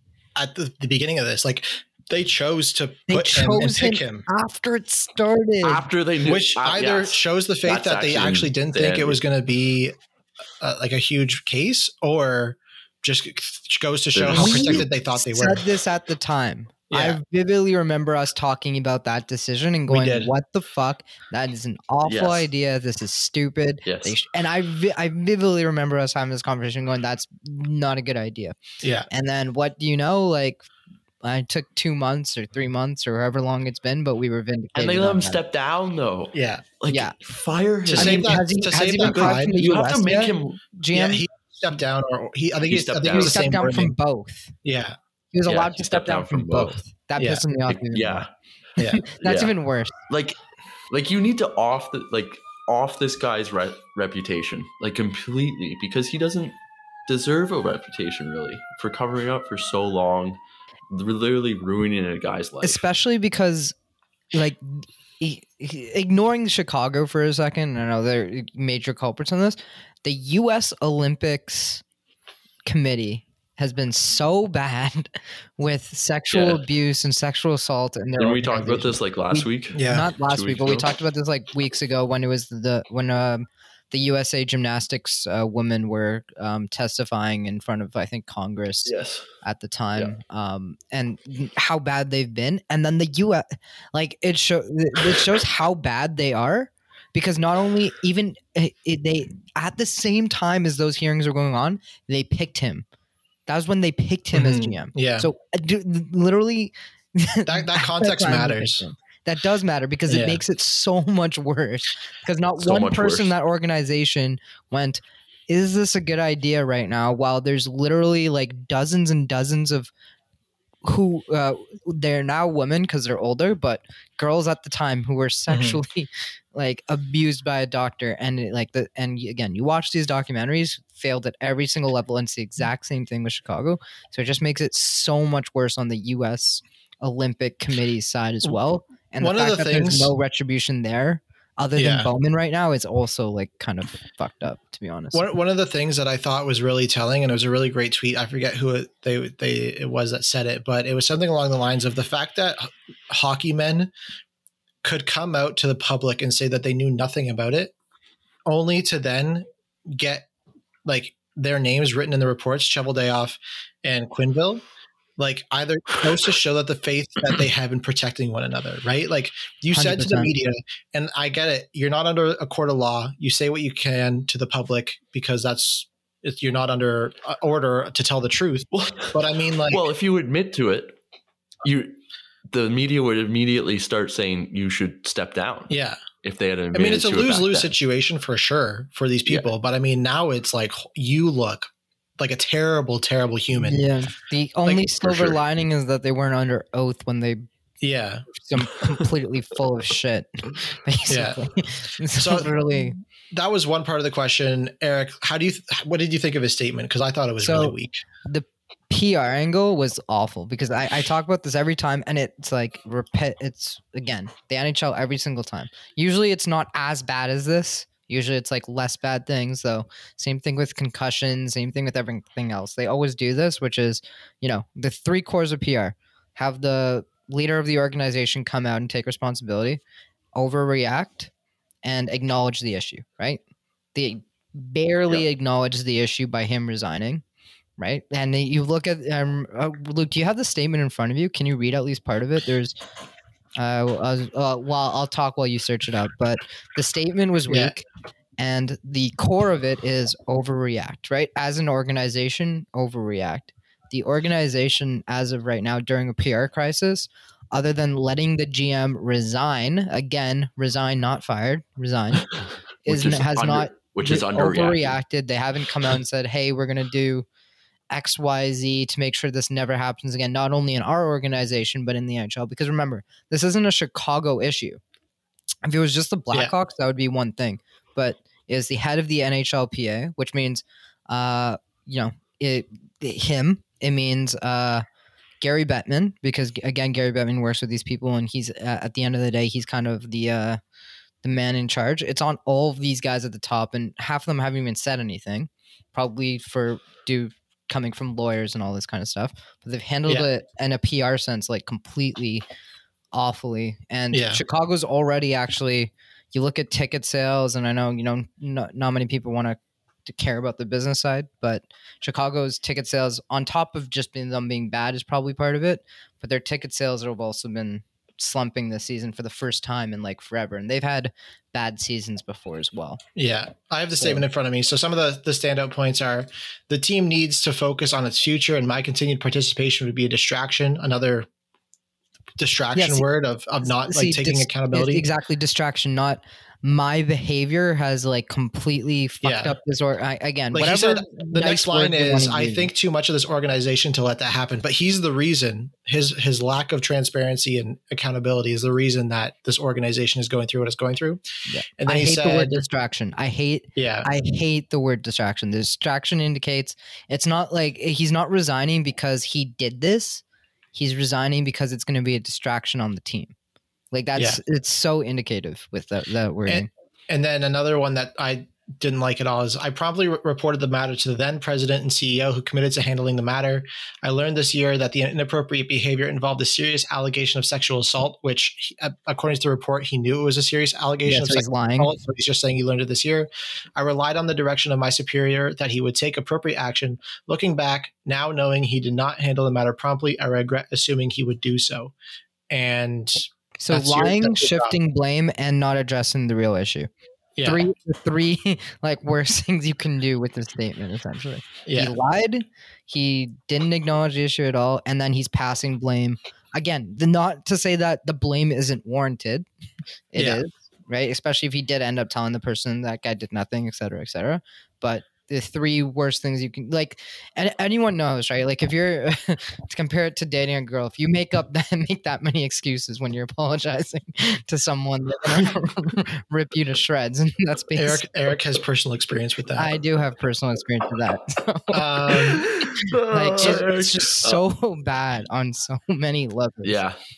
at the, the beginning of this, like they chose to They put him and pick him him. after it started. After they knew, which uh, either yes. shows the faith That's that they actually actually didn't think it was going to be uh, like a huge case, or just goes to show how protected they thought they said were. this at the time. Yeah. I vividly remember us talking about that decision and going, "What the fuck? That is an awful Yes. idea. This is stupid." Yes. Sh-. And I, vi- I vividly remember us having this conversation, going, "That's not a good idea." Yeah, And then what do you know? Like, I took two months or three months or however long it's been, but we were vindicated. and they let him that. step down though. yeah. Like Yeah. fire him. To I save mean, that- has he, to has save he that been fired pride, you US have to make yet? him. GM? Yeah, he stepped down, or he. I think He he, I stepped think down. he stepped down from both. Yeah, He was Yeah, allowed he to step down, down from from both. both. That Yeah. pissed me off. even Yeah, yeah. That's yeah. even worse. like like you need to off the like off this guy's re- reputation like completely because he doesn't deserve a reputation really for covering up for so long literally ruining a guy's life especially because like he- he- ignoring chicago for a second i know they're major culprits on this the us olympics committee has been so bad with sexual Yeah. abuse and sexual assault and their we talked about this like last week Yeah. not last two week weeks but we talked about this like weeks ago when it was the when um the USA Gymnastics uh, women were um, testifying in front of I think Congress Yes. at the time, um, and how bad they've been. And then the U.S. like it show it shows how bad they are because not only even it, it- they at the same time as those hearings are going on, they picked him. That was when they picked him as Mhm. GM. Yeah. So uh, dude, literally, that, that context matters. That does matter because Yeah. it makes it so much worse. Because not So one person in that organization went, "Is this a good idea right now?" While there's literally like dozens and dozens of who uh, they're now women because they're older, but girls at the time who were sexually like abused by a doctor, and it, like the and again, you watch these documentaries, failed at every single level, and it's the exact same thing with Chicago. So it just makes it so much worse on the U.S. Olympic Committee side as well. And One the of fact the that there's things- no retribution there, other Yeah. than Bowman right now, is also like kind of fucked up, to be honest. One, one of the things that I thought was really telling, and it was a really great tweet. I forget who it, they they it was that said it, but it was something along the lines of the fact that hockey men could come out to the public and say that they knew nothing about it, only to then get like their names written in the reports, Cheveldayoff and Quenneville. Like either goes to show that the faith that they have in protecting one another, right? Like you said to the media, and I get it. You're not under a court of law. You say what you can to the public because that's you're not under order to tell the truth. But I mean, like, well, if you admit to it, you the media would immediately start saying you should step down yeah. if they had I mean, it's a lose lose situation for sure for these Yeah. people. But I mean, now it's like you look like a terrible, terrible human. yeah, the only Like, silver sure. lining is that they weren't under oath when they Yeah. some completely full of shit. Basically, so, So- really, That was one part of the question, Eric. How do you? What did you think of his statement? Because I thought it was So- really weak. the PR angle was awful because I, I talk about this every time and it's like repeat it's again the NHL every single time. Usually it's not as bad as this. Usually it's like less bad things though. Same thing with concussions, same thing with everything else. They always do this, which is, you know, the three cores of PR. Have the leader of the organization come out and take responsibility, overreact, and acknowledge the issue, right? They barely acknowledge the issue by him resigning right? And you look at um, uh, Luke. Do you have the statement in front of you? Can you read at least part of it? There's, uh, uh, uh well, I'll talk while you search it up. But the statement was Yeah. weak, and the core of it is overreact. Right? As an organization, overreact. The organization, as of right now, during a PR crisis, other than letting the GM resign again, resign, not fired, resign, is, is has under- not which is underreacted. overreacted. They haven't come out and said, "Hey, we're going to do X, Y, Z to make sure this never happens again." Not only in our organization, but in the NHL. Because remember, this isn't a Chicago issue. If it was just the Yeah. Blackhawks, that would be one thing. But is the head of the NHLPA, which means, uh, you know, it, it- him. It means uh, Gary Bettman, because again, Gary Bettman works with these people, and he's uh, at the end of the day, he's kind of the uh, the man in charge. It's on all of these guys at the top, and half of them haven't even said anything, probably for due coming from lawyers and all this kind of stuff. But they've handled Yeah. it in a PR sense like completely awfully. And Yeah. Chicago's already actually. You look at ticket sales, and I know you know not, not many people want to to care about the business side, but Chicago's ticket sales, on top of just being them being bad, is probably part of it. But their ticket sales have also been slumping this season for the first time in like forever, and they've had bad seasons before as well. Yeah, I have the statement in front of me. So some of the the standout points are the team needs to focus on its future, and my continued participation would be a distraction. Another distraction see- word of of not See, like taking dis- accountability. exactly distraction, not my behavior has like completely fucked Yeah. up this or I, again Like whatever said, The nice next line is, "I think too much of this organization to let that happen." But he's the reason. His his lack of transparency and accountability is the reason that this organization is going through what it's going through. Yeah. And then I he hate the word said, distraction. I hate "Yeah, I hate the word distraction. The distraction indicates it's not like he's not resigning because he did this. He's resigning because it's going to be a distraction on the team. Like that's it's so indicative with that that wording. And then another one that I didn't like at all is I promptly re- reported the matter to the then president and CEO who committed to handling the matter. I learned this year that the inappropriate behavior involved a serious allegation of sexual assault, which, he, uh, according to the report, he knew it was a serious allegation Yeah, of so he's sexual lying. assault. So he's just saying he learned it this year. I relied on the direction of my superior that he would take appropriate action. Looking back, now knowing he did not handle the matter promptly, I regret assuming he would do so. And So lying, your shifting blame, and not addressing the real issue. Yeah, Three, three like worst things you can do with this statement. Essentially, yeah, he lied. He didn't acknowledge the issue at all, and then he's passing blame. Again, the not to say that the blame isn't warranted. It is Yeah. right, especially if he did end up telling the person that guy did nothing, et cetera, et cetera. But the three worst things you can like, and anyone knows, right? Like if you're to compare it to dating a girl, if you make up that make that many excuses when you're apologizing to someone, rip you to shreds, and that's basically. Eric Eric has personal experience with that. I do have personal experience with that. So, Um, like it's, Uh, it's just so bad on so many levels. yeah.